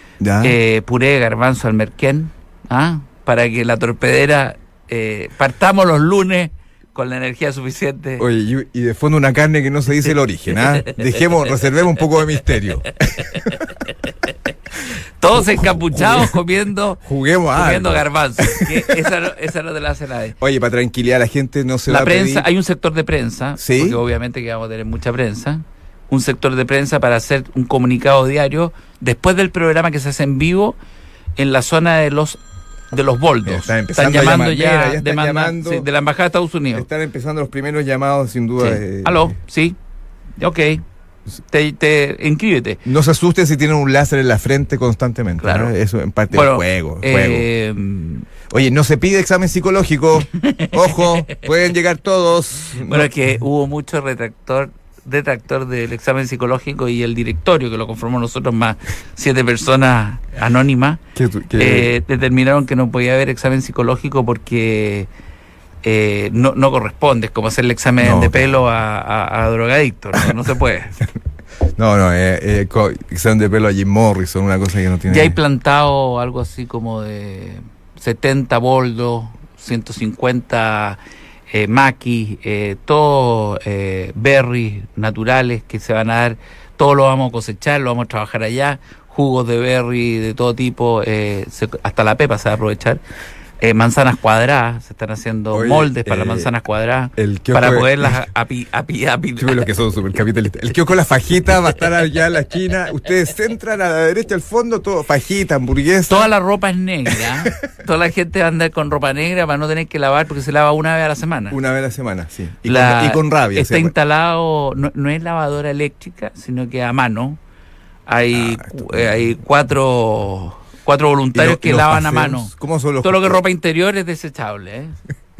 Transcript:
ya. Eh, puré de garbanzo al merquén, ¿ah? para que la torpedera eh, partamos los lunes con la energía suficiente. Oye, y, y de fondo una carne que no se dice el origen, ¿ah? Dejemos, reservemos un poco de misterio. Todos encapuchados comiendo, Juguemos a comiendo algo. garbanzo. que esa, no, esa no te la hace nadie. Oye, para tranquilidad a la gente no se va La a prensa, pedir- hay un sector de prensa, Sí. porque obviamente que vamos a tener mucha prensa, un sector de prensa para hacer un comunicado diario después del programa que se hace en vivo en la zona de los de los boldos. Están empezando a llamando llamar, ya, mira, ya están demanda- llamando. sí, de la embajada de Estados Unidos. Están empezando los primeros llamados, sin duda. Sí. eh, Aló, sí. Ok. Te, te- inscríbete. No se asusten si tienen un láser en la frente constantemente. Claro. ¿no? Eso en parte Bueno, del juego. juego. eh, Oye, no se pide examen psicológico. Ojo, pueden llegar todos. Bueno, No- es que hubo mucho retractor, detractor del examen psicológico y el directorio, que lo conformó nosotros más siete personas anónimas, que tú- que- eh, determinaron que no podía haber examen psicológico porque eh, no, no corresponde, es como hacer el examen No, de claro. pelo a, a- a drogadicto, no, no se puede. No, no, eh, eh, co- examen de pelo a Jim Morrison, una cosa que no tiene. Ya hay plantado algo así como de 70 boldos, 150 eh, maquis, eh, todo eh, berries naturales que se van a dar. Todo lo vamos a cosechar, lo vamos a trabajar allá. Jugos de berry de todo tipo, eh, se- hasta la pepa se va a aprovechar. Eh, manzanas cuadradas, se están haciendo Oye, moldes para eh, manzanas cuadradas el kiosco para de- poderlas api, api, api- Chupe los que son supercapitalistas. El kiosco La Fajita va a estar allá en la esquina. Ustedes entran a la derecha, al fondo, todo. Fajita, hamburguesa. Toda la ropa es negra. Toda la gente va a andar con ropa negra para no tener que lavar porque se lava una vez a la semana. Una vez a la semana, sí. Y, La- con, y con rabia. Está sí. pues. instalado, no, no es lavadora eléctrica, sino que a mano. Hay, Ah, cu- eh, hay cuatro, cuatro Y lo- voluntarios y que los lavan a paseos, mano. ¿Cómo son los, Todo lo que es ropa interior es desechable, ¿eh?